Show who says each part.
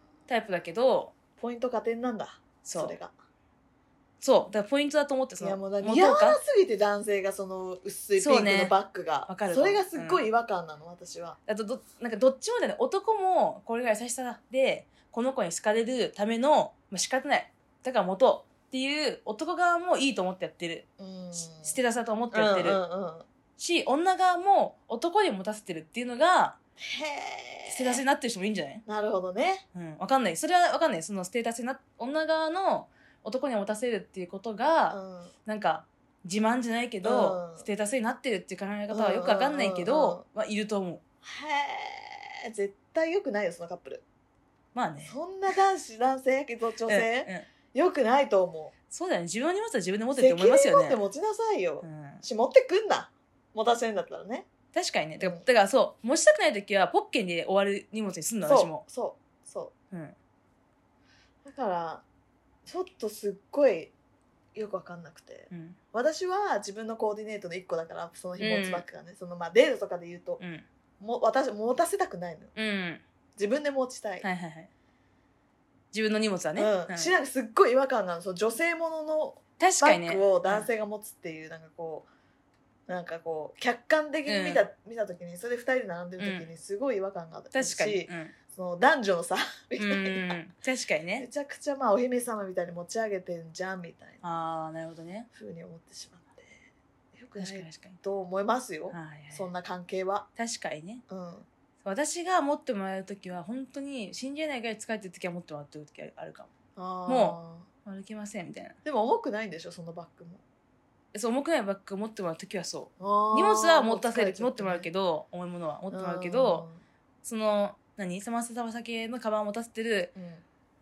Speaker 1: タイプだけど
Speaker 2: ポイント加点なんだ
Speaker 1: そ
Speaker 2: そうれが
Speaker 1: そうだからポイントだと思ってそ
Speaker 2: いや
Speaker 1: の
Speaker 2: もうだ
Speaker 1: 持
Speaker 2: 似合
Speaker 1: とう
Speaker 2: わ
Speaker 1: か
Speaker 2: なすぎて男性がその薄いピン
Speaker 1: そう
Speaker 2: クの
Speaker 1: ね
Speaker 2: バッグが
Speaker 1: わかる
Speaker 2: それがすっごい違和感なの、私は
Speaker 1: あとどなんかどっちもだよね男もこれが優しさでこの子に好かれるための、まあ、仕方ないだから持とうっていう男側もいいと思ってやってる、
Speaker 2: うん
Speaker 1: しステータスだと思ってやってる、
Speaker 2: うんうんうん
Speaker 1: し女側も男に持たせてるっていうのが
Speaker 2: へえ
Speaker 1: ステータスになってる人もいいんじゃない
Speaker 2: なるほどね
Speaker 1: うん、わかんない。それはわかんない。そのステータスにな、女側の男に持たせるっていうこと
Speaker 2: う
Speaker 1: が、
Speaker 2: ん
Speaker 1: なんか、自慢じゃないけど、
Speaker 2: うん
Speaker 1: ステータスになってるっていう考え方はよくわかんないけど、
Speaker 2: うんうんうんうん
Speaker 1: まあ、いると思う。
Speaker 2: へえ絶対良くないよそのカップル
Speaker 1: まあね。
Speaker 2: そんな男子男性やけど女
Speaker 1: う
Speaker 2: 性
Speaker 1: んうん
Speaker 2: 良くないと思う
Speaker 1: そうだよね。自分に持つは自分で持てって
Speaker 2: 責
Speaker 1: 思います
Speaker 2: 任
Speaker 1: よ
Speaker 2: 持
Speaker 1: ね。
Speaker 2: って持ちなさいよ
Speaker 1: うん、
Speaker 2: し持ってくんな持たせるんだったらね
Speaker 1: 確かにね。だか
Speaker 2: う
Speaker 1: ら
Speaker 2: ん
Speaker 1: だからそう、持ちたくない時はポッケで終わる荷物にすんの、私も
Speaker 2: そ。うそうそう
Speaker 1: うん。
Speaker 2: だからちょっとすっごいよくわかんなくて
Speaker 1: うん。
Speaker 2: 私は自分のコーディネートの一個だからその日持つバッグがね、そのまあデートとかで言うと、
Speaker 1: うん。
Speaker 2: も私持たせたくないのよ
Speaker 1: うん。
Speaker 2: 自分で持ちたい、
Speaker 1: はいはいはい。自分の荷物はね。
Speaker 2: う、
Speaker 1: うんん
Speaker 2: しなんかすっごい違和感なのその女性ものの
Speaker 1: 確
Speaker 2: バ
Speaker 1: かにね。
Speaker 2: ッグを男性が持つっていうなんかこうなんかこう客観的に見た,、見た時にそれで2人で並んでる時にすごい違和感があった
Speaker 1: 確
Speaker 2: し、
Speaker 1: かに。うん
Speaker 2: その男女のさみた
Speaker 1: う
Speaker 2: いな、
Speaker 1: んうん。確かに
Speaker 2: め
Speaker 1: ね。
Speaker 2: ちゃくちゃまあお姫様みたいに持ち上げてんじゃんみたいな
Speaker 1: ああ、なるほどね。
Speaker 2: ふうに思ってしまってよくな
Speaker 1: 確かに
Speaker 2: い
Speaker 1: 確かに。
Speaker 2: と思いますよ、
Speaker 1: はいはい
Speaker 2: そんな関係は。
Speaker 1: 確かにね
Speaker 2: うん
Speaker 1: 私が持ってもらう時は本当に信じれないぐらい疲れてる時は持ってもらってる時あるか
Speaker 2: も
Speaker 1: も歩きませんみたいな
Speaker 2: うでも重くないんでしょそのバッグも
Speaker 1: そう重くないバッグ持ってもらう時はそ
Speaker 2: あ
Speaker 1: う
Speaker 2: ー
Speaker 1: 荷物は持たせる
Speaker 2: 疲れちゃ
Speaker 1: 持ってもらうけど重いものは持ってもらうけどその何サマスタバ先のカバンを持たせてる
Speaker 2: うん、うん